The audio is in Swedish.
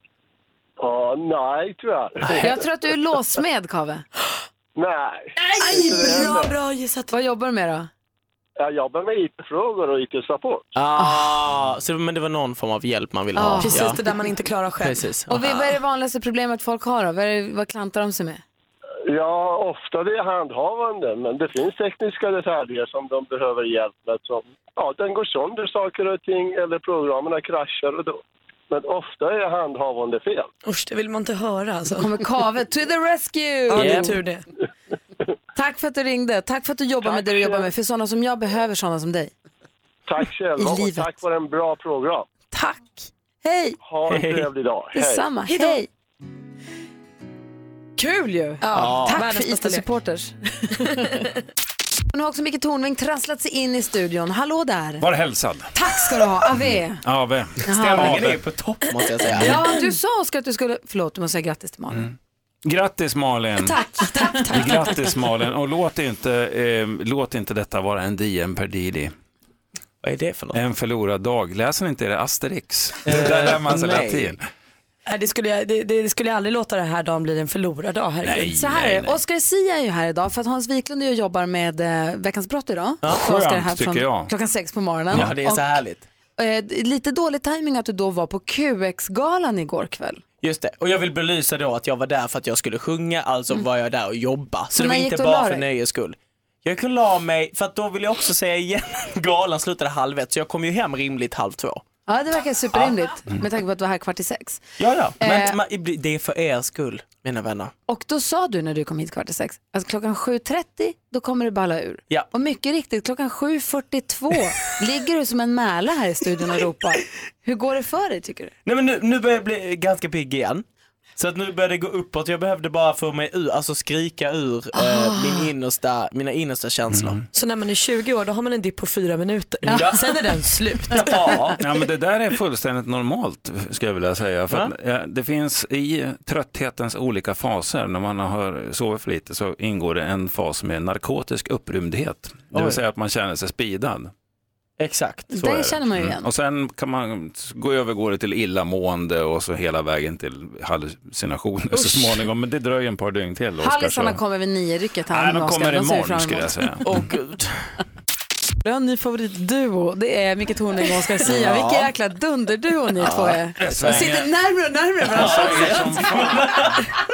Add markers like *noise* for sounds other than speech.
Ja, nej tyvärr. Jag tror att du är låssmed, Kave. Nej. Nej, bra, bra gissat. Vad jobbar du med då? Jag jobbar med IT-frågor och IT-support. Ah, Så, men det var någon form av hjälp man ville ha. Precis, Ja. det där man inte klarar själv. Precis. Och vi- vad är det vanligaste problemet folk har då? Vad, är det, vad klantar de sig med? Ja, ofta det är handhavande, men det finns tekniska detaljer som de behöver hjälp med. Som, ja, den går sönder saker och ting eller programmen kraschar och då. Men ofta är handhavande fel. Usch, det vill man inte höra alltså. Kommer Kave to the rescue! Ja, det är tur det. Tack för att du ringde. Tack för att du jobbar med det du jobbar med. För sådana som jag behöver sådana som dig. Tack själva I och livet. tack för en bra program. Hej! *laughs* Ha en Hej. trevlig dag. Hej. Detsamma. Hej! Kul ju! Ja, Tack världens för bästa lek. IT-supporters. *laughs* nu har också Micke Tornving trasslat sig in i studion. Hallå där! Var Mm. hälsad. Tack ska du ha, AV. Ave. Stämningen är på topp måste jag Ja, du sa Oskar att du skulle... Förlåt, du måste säga grattis till Malin. Mm. Grattis Malin. Tack, tack, tack. Grattis Malin. Och låt inte, eh, låt inte detta vara en DM per Didi. Vad är det för något? En förlorad dag. Läser ni inte det? Asterix. Där lär man sig nej. latin. Nej, Äh, det, skulle jag, det, det skulle jag aldrig låta den här dagen bli en förlorad dag. herregud. *laughs* Nej, Så här är det. Oskar Sia är ju här idag för att Hans Wiklund är ju och jobbar med eh, Veckans brott idag. Ja, Så Oskar är skönt, här tycker jag. Klockan sex på morgonen. Ja, det är så härligt. Och, eh, det är lite dålig timing att du då var på QX-galan igår kväll. Just det, och jag vill belysa då att jag var där för att jag skulle sjunga, alltså var jag där och jobba. Så, Så det var när inte Mm. gick du och la bara för dig? nöjes skull. Jag kunde *laughs* la mig, för att då vill jag också säga igen, galan slutade halv ett, så jag kom ju hem rimligt halv två. Ja, Ja, det verkar superrimligt med tanke på att det var här kvart i sex. Ja, ja. Men Eh. man, det är för er skull, mina vänner. Och då sa du när du kom hit kvart i sex att klockan 7.30 då kommer du balla ur. Ja. Och mycket riktigt, *laughs* klockan 7.42 ligger du som en mäla här i studion och ropar. Hur går det för dig tycker du? Nej men nu, nu börjar jag bli ganska pigg igen. Så att nu börjar det gå uppåt. Jag behövde bara få mig ur, alltså skrika ur Ah. eh, min innersta, mina innersta känslor. Så när man är 20 år då har man en dipp på fyra minuter. Ja. *laughs* Sen är den slut. *laughs* Ja. Ja, men det där är fullständigt normalt, skulle jag vilja säga. För att, eh, det finns i trötthetens olika faser, när man har sovit för lite, så ingår det en fas som är narkotisk upprymdhet. Det vill Oj. säga att man känner sig speedad. Exakt. Så Det är Mm. känner man ju igen. Och sen kan man gå övergår det till illamående och så hela vägen till hallucinationer så Usch. småningom. Men det dröjer en par dygn till. Oskar, så- Hallisarna kommer vid nio-rycket här. Nej, med de Oscar. kommer De ser vi fram imorgon skulle jag emot. säga. Åh gud. Vi har en ny favoritduo. Det är Micke Tornving och Oscar Zia. Ja. Vilken jäkla dunderduo ni två är. det De svänger. sitter närmare och närmare varandra.